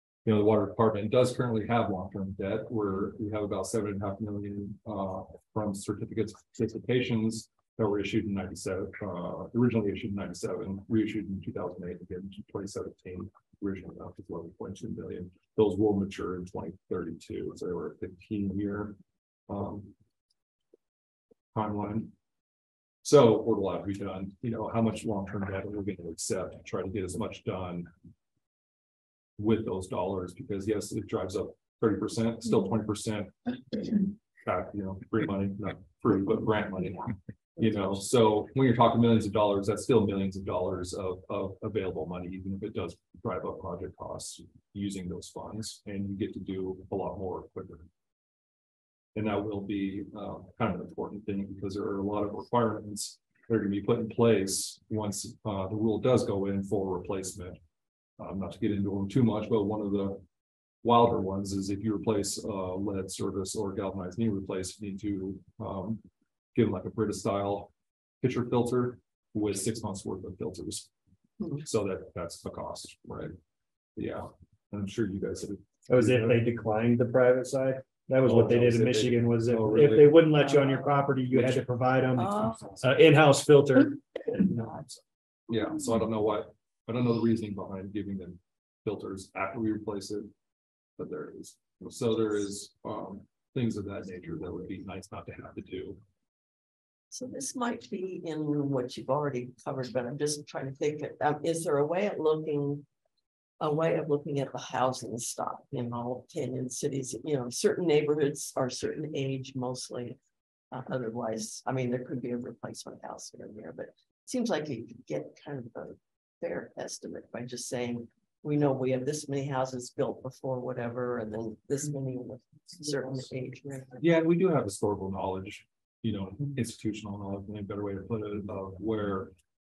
You know, the water department does currently have long-term debt, where we have about seven and a half million, uh, from certificates, participations. That were issued in ninety-seven, uh, originally issued in ninety-seven, reissued in two thousand eight, again, in twenty seventeen. Original amount is eleven point two billion those will mature in twenty thirty-two, so they were a fifteen year. Um. timeline. So what will have to be done, you know, how much long-term debt are we gonna accept, and try to get as much done. With those dollars, because yes, it drives up thirty percent, still mm-hmm. twenty percent. Back, you know, free money, not free, but grant money. You know, so when you're talking millions of dollars, that's still millions of dollars of, of available money, even if it does drive up project costs. Using those funds, and you get to do a lot more quicker. And that will be, uh, kind of an important thing, because there are a lot of requirements that are gonna be put in place once, uh, the rule does go in for replacement. Um, not to get into them too much, but one of the wilder ones is if you replace, uh, lead service or galvanized knee replace, you need to, um. Give them like a Brita style pitcher filter with six months worth of filters. So that, that's the cost, right? Yeah, I'm sure you guys. have- That was if they declined the private side. That was what they did in Michigan was if, Oh, if they wouldn't let you on your property, you had to provide them Oh. uh in-house filter. Yeah, so I don't know what, I don't know the reasoning behind giving them filters after we replace it. But there is, so there is, um, things of that nature that would be nice not to have to do. So this might be in what you've already covered, but I'm just trying to think, um, is there a way of looking? A way of looking at the housing stock in all Cañon City's, you know, certain neighborhoods are certain age mostly. Uh, otherwise, I mean, there could be a replacement house here and there, but it seems like you could get kind of a fair estimate by just saying. We know we have this many houses built before whatever, and then this many with certain age. Yeah, we do have historical knowledge, you know, institutional knowledge, a better way to put it, of where.